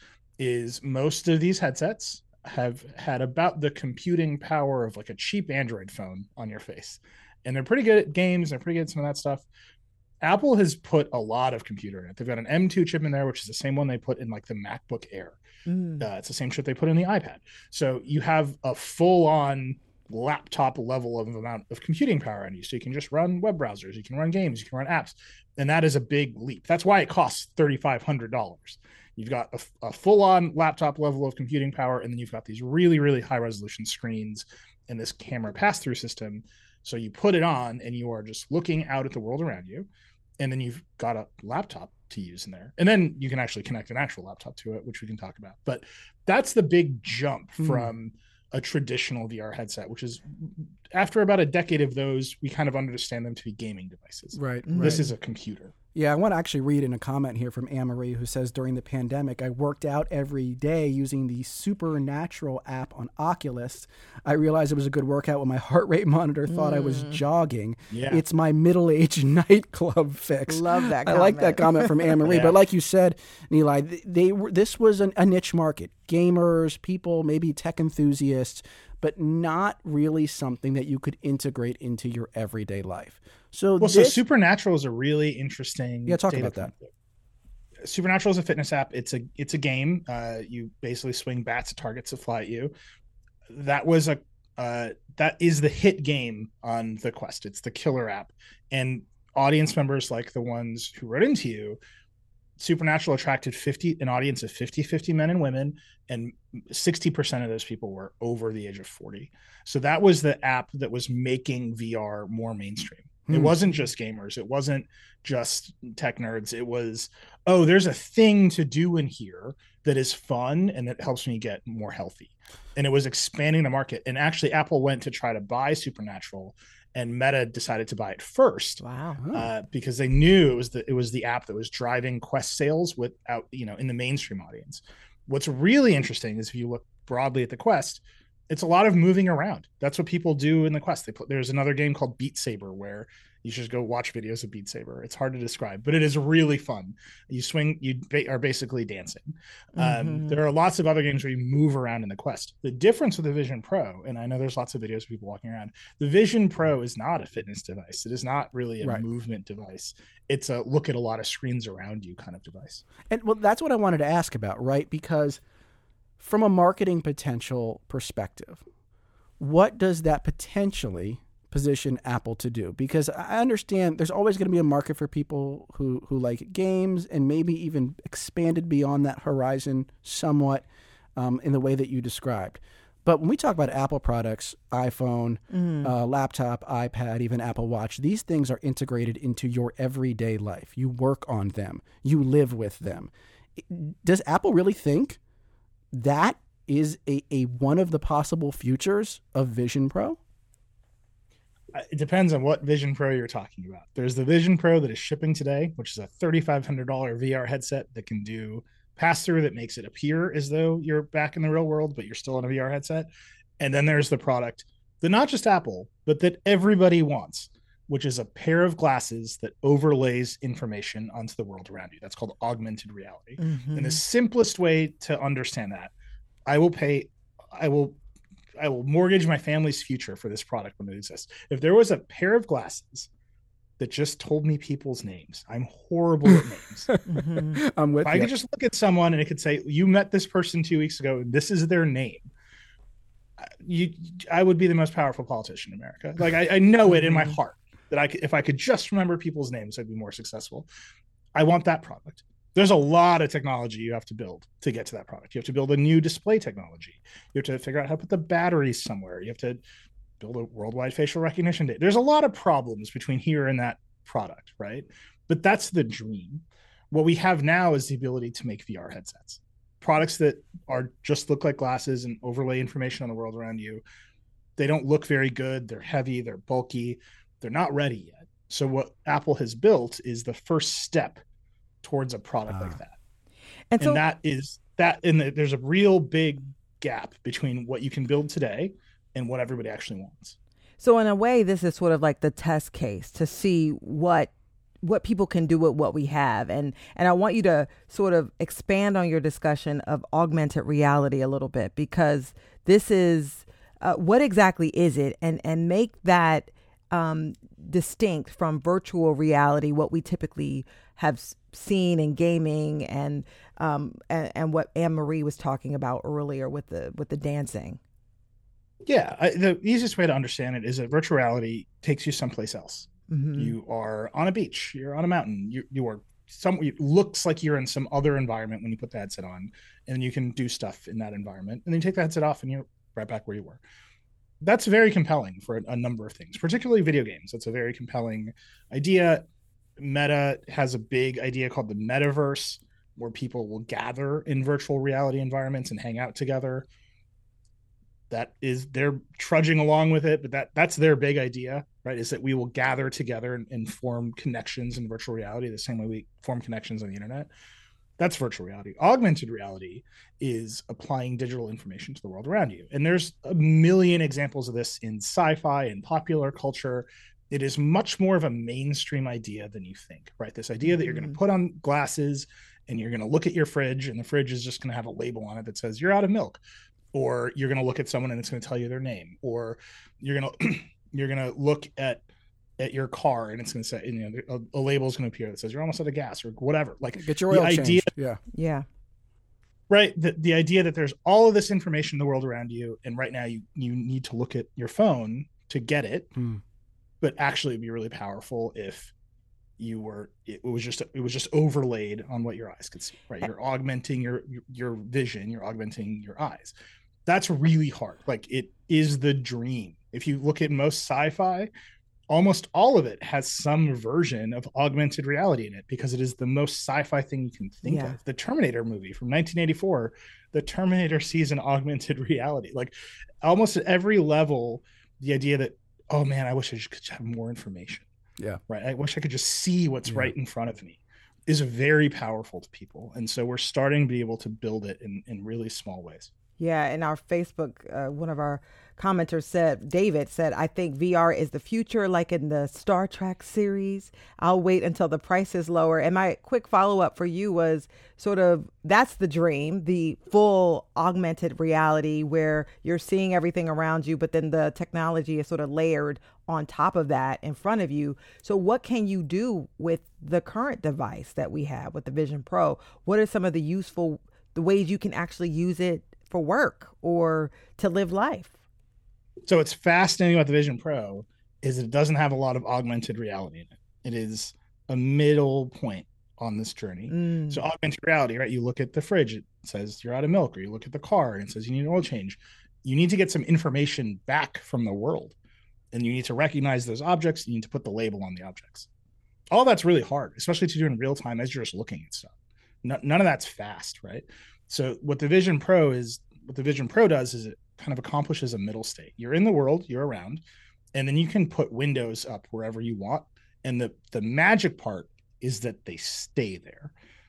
is most of these headsets have had about the computing power of like a cheap Android phone on your face. And they're pretty good at games, they're pretty good at some of that stuff Apple has put a lot of computer in it. They've got an M2 chip in there, which is the same one they put in like the MacBook Air. Mm. Uh, it's the same chip they put in the iPad. So you have a full on laptop level of amount of computing power on you. So you can just run web browsers, you can run games, you can run apps. And that is a big leap. That's why it costs $3,500. You've got a, a full on laptop level of computing power, and then you've got these really, really high resolution screens and this camera pass through system. So you put it on and you are just looking out at the world around you. And then you've got a laptop to use in there. And then you can actually connect an actual laptop to it, which we can talk about. But that's the big jump hmm. from a traditional VR headset, which is after about a decade of those, we kind of understand them to be gaming devices. Right. This right. is a computer. Yeah, I want to actually read in a comment here from Anne Marie who says during the pandemic, I worked out every day using the Supernatural app on Oculus. I realized it was a good workout when my heart rate monitor thought mm. I was mm. jogging. Yeah. It's my middle aged nightclub fix. Love that. I like that comment from Anne Marie. yeah. But like you said, Nilay, they, they this was an, a niche market. Gamers, people, maybe tech enthusiasts but not really something that you could integrate into your everyday life. So, well, this, so Supernatural is a really interesting. Yeah, talk about that. Supernatural is a fitness app. It's a it's a game. Uh, you basically swing bats at targets that fly at you. That was a uh, that is the hit game on the Quest. It's the killer app, and audience members like the ones who wrote into you Supernatural attracted 50 an audience of 50 50 men and women and 60% of those people were over the age of 40. So that was the app that was making VR more mainstream. Hmm. It wasn't just gamers, it wasn't just tech nerds. It was oh, there's a thing to do in here that is fun and that helps me get more healthy. And it was expanding the market. And actually Apple went to try to buy Supernatural and Meta decided to buy it first. Wow! Uh, because they knew it was the it was the app that was driving Quest sales without you know in the mainstream audience. What's really interesting is if you look broadly at the Quest, it's a lot of moving around. That's what people do in the Quest. They put there's another game called Beat Saber where you should go watch videos of Beat Saber. It's hard to describe, but it is really fun. You swing, you are basically dancing. Um, mm-hmm. Um, there are lots of other games where you move around in the Quest. The difference with the Vision Pro, and I know there's lots of videos of people walking around, the Vision Pro is not a fitness device. It is not really a right. movement device. It's a look at a lot of screens around you kind of device. And well, that's what I wanted to ask about, right? Because from a marketing potential perspective, what does that potentially position Apple to do because I understand there's always going to be a market for people who who like games and maybe even expanded beyond that horizon somewhat um, in the way that you described. But when we talk about Apple products, iPhone, mm. uh, laptop, iPad, even Apple Watch, these things are integrated into your everyday life. You work on them, you live with them. Does Apple really think that is a, a one of the possible futures of Vision Pro? Uh, it depends on what Vision Pro you're talking about. There's the Vision Pro that is shipping today, which is a $3,500 VR headset that can do pass through that makes it appear as though you're back in the real world, but you're still in a VR headset. And then there's the product that not just Apple, but that everybody wants, which is a pair of glasses that overlays information onto the world around you. That's called augmented reality. Mm-hmm. And the simplest way to understand that, I will pay, I will I will mortgage my family's future for this product when it exists. If there was a pair of glasses that just told me people's names, I'm horrible at names. mm-hmm. I'm with if you. I could just look at someone and it could say, "You met this person two weeks ago. And this is their name." You, I would be the most powerful politician in America. Like I, I know it in my mm-hmm. heart that I, could, if I could just remember people's names, I'd be more successful. I want that product there's a lot of technology you have to build to get to that product. You have to build a new display technology. You have to figure out how to put the batteries somewhere. You have to build a worldwide facial recognition data. There's a lot of problems between here and that product, right? But that's the dream. What we have now is the ability to make VR headsets. Products that are just look like glasses and overlay information on the world around you. They don't look very good. They're heavy, they're bulky, they're not ready yet. So what Apple has built is the first step towards a product uh, like ah. that. And, so, that is that and the, there's a real big gap between what you can build today and what everybody actually wants. So in a way this is sort of like the test case to see what what people can do with what we have and and I want you to sort of expand on your discussion of augmented reality a little bit because this is uh, what exactly is it and and make that um, distinct from virtual reality, what we typically have seen in gaming and um, and, and what Anne Marie was talking about earlier with the with the dancing. Yeah, I, the easiest way to understand it is that virtual reality takes you someplace else. Mm-hmm. You are on a beach, you're on a mountain, you you are some it looks like you're in some other environment when you put the headset on, and you can do stuff in that environment, and then you take the headset off and you're right back where you were. That's very compelling for a, number of things, particularly video games. That's a very compelling idea. Meta has a big idea called the metaverse, where people will gather in virtual reality environments and hang out together that is they're trudging along with it but that that's their big idea right is that we will gather together and, and, form connections in virtual reality the same way we form connections on the internet that's virtual reality. Augmented reality is applying digital information to the world around you. And there's a million examples of this in sci-fi and popular culture. It is much more of a mainstream idea than you think right? This idea that you're going to mm-hmm. put on glasses and you're going to look at your fridge and the fridge is just going to have a label on it that says you're out of milk. Or you're going to look at someone and it's going to tell you their name. Or you're going to you're going to look at at your car and it's going to say you know a, a label is going to appear that says you're almost out of gas or whatever. Like get your oil the idea yeah. Yeah. Right. The, the idea that there's all of this information in the world around you and right now you you need to look at your phone to get it. Hmm. but actually it'd be really powerful if you were it was just it was just overlaid on what your eyes could see right? You're augmenting your your vision. You're augmenting your eyes. That's really hard. Like it is the dream. If you look at most sci-fi, almost all of it has some version of augmented reality in it because it is the most sci-fi thing you can think yeah. of. The Terminator movie from 1984, the Terminator sees an augmented reality. Like almost at every level, the idea that oh man, I wish I could have more information. Yeah. Right. I wish I could just see what's yeah. right in front of me is very powerful to people. And so we're starting to be able to build it in, in really small ways. Yeah, in our Facebook, uh, one of our commenters said, David said, I think VR is the future, like in the Star Trek series. I'll wait until the price is lower. And my quick follow up for you was sort of that's the dream, the full augmented reality where you're seeing everything around you, but then the technology is sort of layered on top of that in front of you. So, what can you do with the current device that we have with the Vision Pro? What are some of the useful the ways you can actually use it for work or to live life. So it's fascinating about the Vision Pro is it doesn't have a lot of augmented reality in it. It is a middle point on this journey. Mm. So augmented reality, right? You look at the fridge, it says you're out of milk, or you look at the car and it says you need an oil change. You need to get some information back from the world. And you need to recognize those objects. You need to put the label on the objects. All that's really hard, especially to do in real time as you're just looking at stuff. none of that's fast, right? So what the Vision Pro is, what the Vision Pro does is it kind of accomplishes a middle state. You're in the world, you're around, and then you can put windows up wherever you want. And the the magic part is that they stay there.